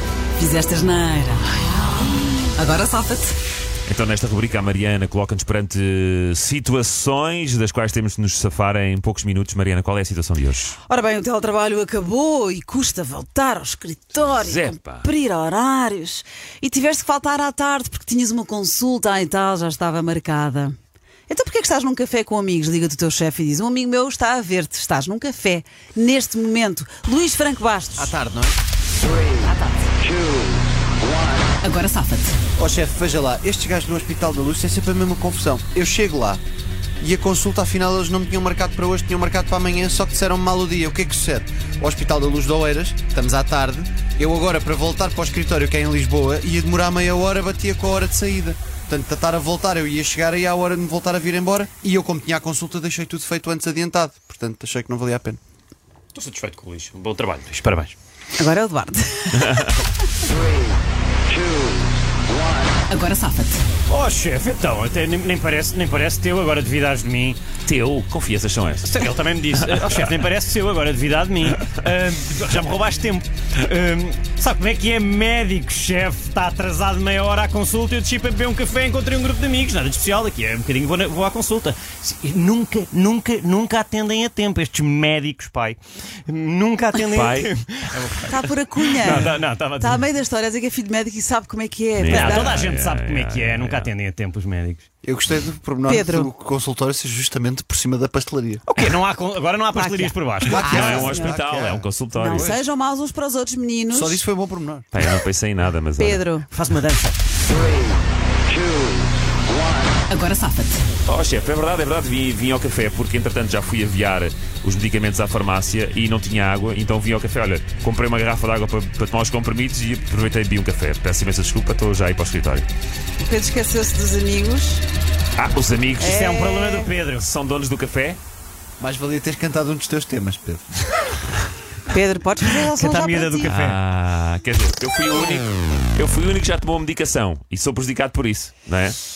Fizeste asneira. Agora safa-te. Então, nesta rubrica, a Mariana coloca-nos perante eh, situações das quais temos de nos safar em poucos minutos. Mariana, qual é a situação de hoje? Ora bem, o teletrabalho acabou e custa voltar ao escritório, Zepa. cumprir horários. E tiveste que faltar à tarde porque tinhas uma consulta e tal, já estava marcada. Então porquê é que estás num café com amigos? Liga-te o teu chefe e diz: Um amigo meu está a ver-te, estás num café, neste momento. Luís Franco Bastos. À tarde, não é? Agora safa-te. Ó chefe, veja lá, estes gajos do Hospital da Luz têm sempre a mesma confusão. Eu chego lá e a consulta afinal eles não me tinham marcado para hoje, tinham marcado para amanhã, só que disseram-me mal o dia. O que é que sucede? O Hospital da Luz de Oeiras, estamos à tarde, eu agora para voltar para o escritório que é em Lisboa ia demorar meia hora, batia com a hora de saída. Portanto, a estar a voltar, eu ia chegar e à hora de me voltar a vir embora e eu, como tinha a consulta, deixei tudo feito antes adiantado. Portanto, achei que não valia a pena. Estou satisfeito com o Luís. Bom trabalho, Luís. Parabéns. Agora é o Eduardo. Agora safa-te. Oh, chefe, então, até nem, nem parece, nem parece teu, agora duvidares de mim. Teu, confianças são estas? Ele também me disse, oh, chefe, nem parece teu, agora duvidar de mim. Ah, já me roubaste tempo. Ah, sabe como é que é médico, chefe? Está atrasado meia hora à consulta, eu desci para beber um café, encontrei um grupo de amigos, nada de especial, aqui é um bocadinho, vou, na- vou à consulta. Sim, Nunca, nunca, nunca atendem a tempo, estes médicos, pai. Nunca atendem Pai. a tempo. Está por a cunha. Não, tá não, não, estava a Está a dizer. meio da história, a dizer que é filho de médico e sabe como é que é. Não, Pois dá. Não, Ah, toda a gente sabe Ai, como é que é, ai, nunca ai. atendem a tempo os médicos. Eu gostei do pormenor Pedro. Ah, do consultório ser justamente por cima da pastelaria. Ok, não há, con- agora não há pastelarias há. por baixo. Lá que Não, há. é um Lá que hospital, há. é um assim. consultório. Não sejam maus uns para os outros, meninos. Só disso foi um bom pormenor. Pá, eu não pensei em nada, mas. olha. Pedro, Faz uma dança. agora safa-te. Oh, chefe, é verdade, é verdade. Vim, vim ao café porque, entretanto, já fui aviar os medicamentos à farmácia e não tinha água. Então vim ao café. Olha, comprei uma garrafa de água para, para tomar os comprimidos e aproveitei e bebi um café. Peço imensa desculpa, estou já aí para o escritório. O Pedro esqueceu-se dos amigos. Ah, os amigos Isso é um problema do Pedro. são donos do café? Mais valia teres cantado um dos teus temas, Pedro. Pedro, podes fazer eles vão Então já Canta é a tá miúda para do ti. café. Ah, quer dizer, eu fui o único, eu fui o único que já tomou medicação e sou prejudicado por isso, não é?